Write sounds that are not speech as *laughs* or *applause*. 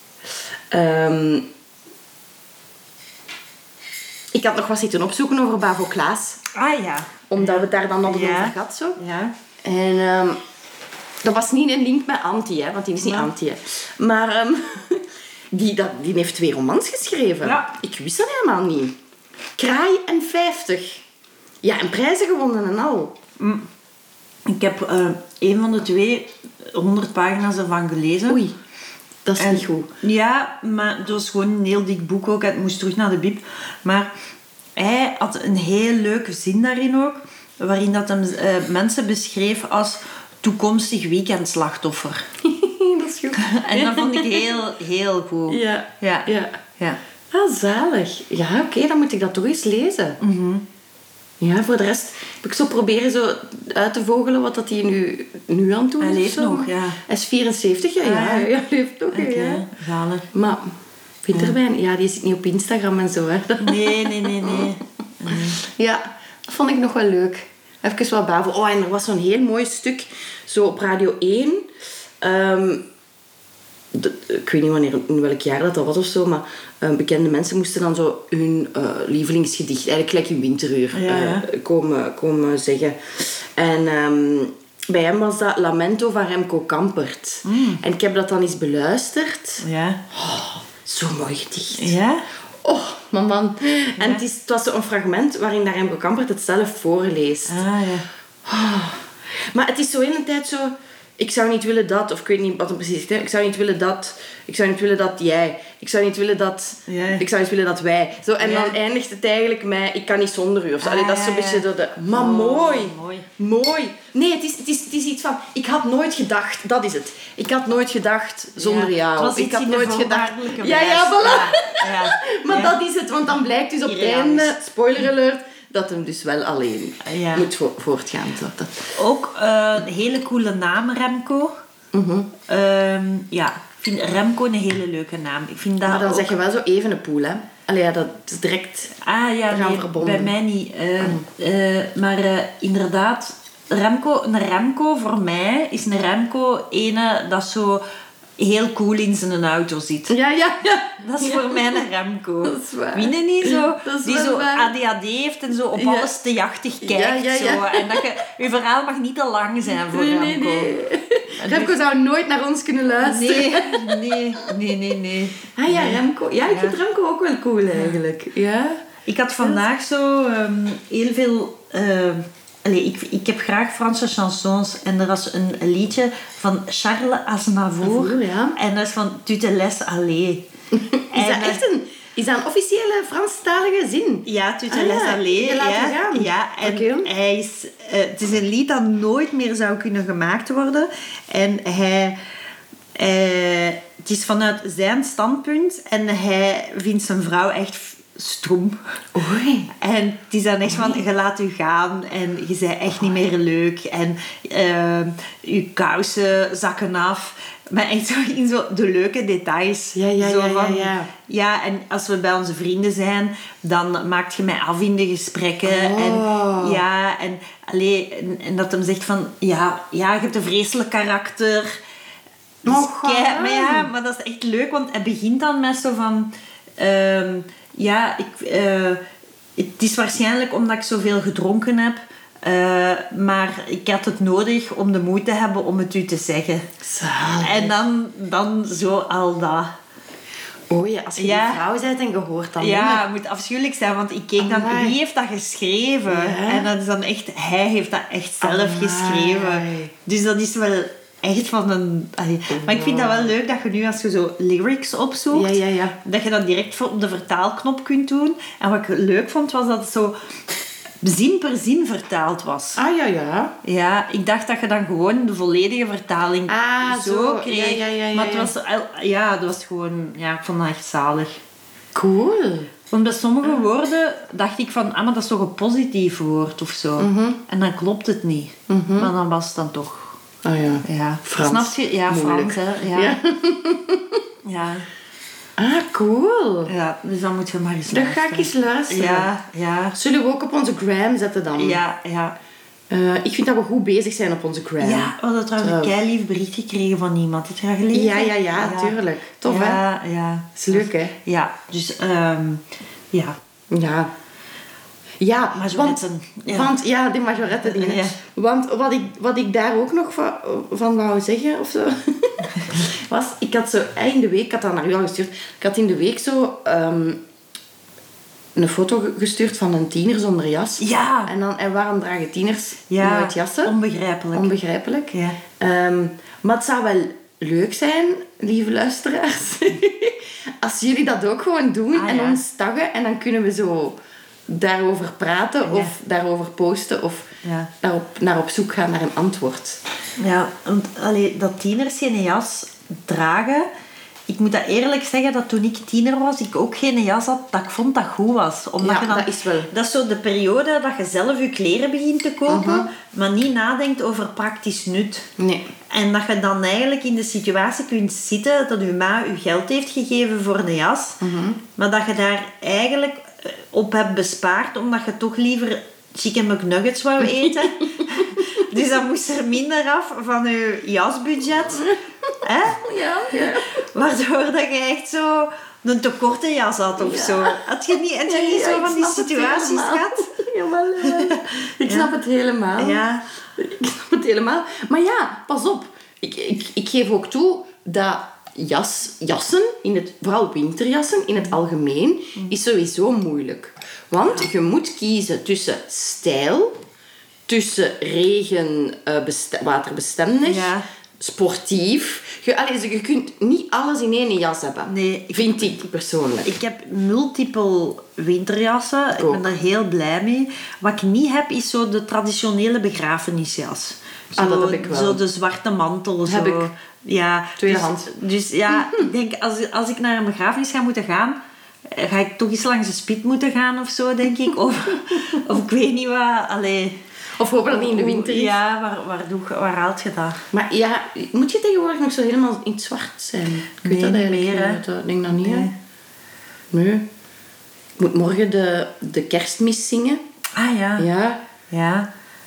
Ehm, ik had nog wat zitten opzoeken over Bavo Klaas. Ah ja. Omdat we het daar dan nog Ja. over gehad zo. Ja. En ehm, dat was niet een link met Anti, hè, want die is niet Ja. Anti. Hè. Maar ehm, *laughs* die, dat, die heeft twee romans geschreven. Ja. Ik wist dat helemaal niet. Kraai en 50. Ja, en prijzen gewonnen en al. Ik heb eh, een van de twee 100 pagina's ervan gelezen. Oei, dat is En- niet goed. Ja, maar het was gewoon een heel dik boek ook. Het moest terug naar de bib. Maar hij had een heel leuke zin daarin ook. Waarin dat *laughs* hem eh, mensen beschreef als toekomstig weekendslachtoffer. dat is goed. *laughs* en *laughs* dat vond ik heel, heel goed. Ja. Ja. ja. Ja. Ah, zalig. Ja, oké, dan moet ik dat toch eens lezen. Mhm. Ja, voor de rest heb ik zo proberen zo uit te vogelen wat dat hij nu, nu aan het doen Hij is. leeft zo. nog, ja. Hij is 74, ja. ja, Ah. hij leeft nog, Oké, ja. zalig. Maar Winterwijn, ja, die zit niet op Instagram en zo, hè. Nee, nee, nee, nee. Ja, dat vond ik nog wel leuk. Even wat bavo. Oh, en er was zo'n heel mooi stuk, zo op Radio 1. Ehm, de- ik weet niet wanneer, in welk jaar dat, dat was of zo, maar eh, bekende mensen moesten dan zo hun eh, lievelingsgedicht, eigenlijk gelijk in winteruur, Ja, ja. eh, komen, komen zeggen. En ehm, bij hem was dat Lamento van Remco Kampert. Mm. En ik heb dat dan eens beluisterd. *laughs* Ja. Zo'n mooi gedicht. Ja? Oh, man, man. En het, is, het was zo'n fragment waarin dat Remco Kampert het zelf voorleest. Ah, ja. Ah. Maar het is zo in de tijd zo... Ik zou niet willen dat, of ik weet niet wat het precies is. hè. Ik zou niet willen dat. Ik zou niet willen dat jij. Ik zou niet willen dat... Ja. Ik zou niet willen dat wij. Zo, en Ja. dan eindigt het eigenlijk met... Ik kan niet zonder u. Of zo. Allee, dat is zo'n Ah, ja, beetje ja. door de... Maar Oh, mooi. mooi. Mooi. Nee, het is, het, is, het is iets van... Ik had nooit gedacht. Dat is het. Ik had nooit gedacht zonder Ja. jou. Het was ik iets had in de nooit gedacht... voorwaardelijke Ja, ja, wijs. voilà. Ja, ja. *laughs* Maar Ja. dat is het, want dan blijkt dus op het Irrealistisch. einde, spoiler alert, dat hem dus wel alleen Ja. moet vo- voortgaan. Dat, dat- Ook eh, een hele coole naam, Remco. Mhm. Ehm, ja, ik vind Remco een hele leuke naam. Ik vind dat Maar dan ook- zeg je wel zo even een poel, hè? Allee, ja, dat is direct... Ah ja, Eraan nee, verbonden. bij mij niet. Eh, eh, maar eh, inderdaad, Remco, een Remco voor mij is een Remco ene dat zo heel cool in zijn auto zit. Ja, ja, ja. Dat is voor mij een Remco. *laughs* Dat is waar. Wie er niet zo, Dat is die wel zo waar. ADHD heeft en zo op Ja. alles te jachtig kijkt. Ja, ja, ja. Zo. En dat je, je verhaal mag niet te lang zijn voor Nee, nee, Remco. nee. Remco zou nooit naar ons kunnen luisteren. Nee, nee, nee, nee, nee. Ah ja, Remco. Ja, ik Ja. vind Remco ook wel cool eigenlijk. *laughs* Ja? Ik had vandaag zo ehm, heel veel... ehm, allee, ik, ik heb graag Franse chansons. En er was een liedje van Charles Aznavour. Aznavour, ja. En dat is van Tu te laisses aller. Is dat En, echt een... Is dat een officiële Franstalige zin? Ja, Tu te Ah, laisses eh, ja. aller. Je laat ja. je gaan. Ja, en Oké. hij is, eh, het is een lied dat nooit meer zou kunnen gemaakt worden. En hij... eh, het is vanuit zijn standpunt. En hij vindt zijn vrouw echt f- stroem. Oh. Oei. En het is dan echt van, je laat u gaan en je bent echt niet meer leuk. En ehm je kousen zakken af. Maar echt zo in zo de leuke details. Ja, ja, zo ja, ja, van, ja. Ja, en als we bij onze vrienden zijn, dan maakt je mij af in de gesprekken. En, Oh. ja, en, allee, en, en dat hem zegt van, ja, ja, je hebt een vreselijk karakter. Dus Oh, kei- gaar. maar ja, maar dat is echt leuk, want het begint dan met zo van... ehm, ja, ik, eh, het is waarschijnlijk omdat ik zoveel gedronken heb. eh, maar ik had het nodig om de moed te hebben om het u te zeggen. Zalig. En dan, dan zo al dat. Oei, als je Ja. een vrouw bent en je hoort dat Ja, nummer. het moet afschuwelijk zijn, want ik keek dan... Amai. Wie heeft dat geschreven? Ja. En dat is dan echt... Hij heeft dat echt zelf Amai. geschreven. Dus dat is wel echt van een... allee. Maar ik vind dat wel leuk dat je nu, als je zo lyrics opzoekt... Ja, ja, ja. Dat je dat direct voor- op de vertaalknop kunt doen. En wat ik leuk vond, was dat het zo zin per zin vertaald was. Ah, ja, ja. Ja, ik dacht dat je dan gewoon de volledige vertaling Ah, zo, zo. kreeg. Ja, ja, ja, maar het ja, ja. was... el- Ja, dat was gewoon... Ja, ik vond dat echt zalig. Cool. Want bij sommige woorden dacht ik van, ah, maar dat is toch een positief woord of zo. Mhm. En dan klopt het niet. Maar dan was het dan toch. Ah ja. Ja. Mhm. Frans. Snap je? Ja, Moeilijk. Frans, hè. Ja. Ja. Ja. ja. Ah, cool. dus dan moet je maar eens Dan ga ik eens luisteren. Ja, ja. Zullen we ook op onze gram zetten dan? Ja, ja. Eh, ik vind dat we goed bezig zijn op onze gram. Ja, we hadden trouwens een Trouwens. keilief bericht gekregen van iemand. Heb je dat gelezen? Oh. Ja, ja, ja, tuurlijk. Tof, hè? ja, Ja, Is leuk, hè? Ja, dus... ehm, ja. Ja. Ja, want, Majoretten, ja. want ja, die majoretten dingen. Ja. Want wat ik, wat ik daar ook nog van, van wou zeggen of zo, *laughs* was, ik had zo eh, in de week, ik had dat naar u al gestuurd, ik had in de week zo ehm, een foto ge- gestuurd van een tiener zonder jas. Ja. En, dan, en waarom dragen tieners Ja, nooit jassen? onbegrijpelijk. Onbegrijpelijk. Ja. Ehm, maar het zou wel leuk zijn, lieve luisteraars, *laughs* als jullie dat ook gewoon doen Ah, en ja. ons taggen en dan kunnen we zo daarover praten of daarover posten of Ja. daarop, naar op zoek gaan naar een antwoord. Ja, want allee, dat tieners geen jas, dragen. Ik moet dat eerlijk zeggen, dat toen ik tiener was, ik ook geen jas had, dat ik vond dat goed was. Omdat Ja, je dan, dat is wel. Dat is zo de periode dat je zelf je kleren begint te kopen, maar niet nadenkt over praktisch nut. Nee. En dat je dan eigenlijk in de situatie kunt zitten dat je ma je geld heeft gegeven voor een jas, Mhm. maar dat je daar eigenlijk eh, op hebt bespaard omdat je toch liever chicken McNuggets *laughs* wou eten. dus dan moest er minder af van je jasbudget. Hè? Ja, ja. Waardoor dat je echt zo een te korte jas had of Ja. zo. Had je niet, had je niet zo van die situaties *laughs* gehad? Jawel. eh, Ik snap het helemaal. Ja. Ik snap het helemaal. Maar ja, pas op. Ik, ik, ik geef ook toe dat jas, jassen, in het, vooral winterjassen in het algemeen, Mm. is sowieso moeilijk. Want je moet kiezen tussen stijl, tussen regen, eh, beste- waterbestendig, Ja. sportief. Je, allee, dus je kunt niet alles in één jas hebben. Nee, ik- Vind ik persoonlijk. Ik heb multiple winterjassen. Ik Ook. ben daar heel blij mee. Wat ik niet heb, is zo de traditionele begrafenisjas. Zo, Ah, dat heb ik wel. Zo de zwarte mantel. zo. Heb ik. Ja, Tweedehands. Dus, dus *laughs* ja, ik denk, als, als ik naar een begrafenis ga moeten gaan... eh, Ga ik toch eens langs de spit moeten gaan of zo, denk ik. *laughs* Of, of ik weet niet wat. Allee, Of hopen dat het niet in de winter is. Ja, waar, waar, doe, je- waar haalt je dat? Maar ja, moet je tegenwoordig nog zo helemaal in het zwart zijn? Ik Nee, weet dat niet eigenlijk meer, hè? niet. Ik denk dat niet, hè? Nee. Nee. Ik moet morgen de, de kerstmis zingen. Ah ja. Ja. Ja.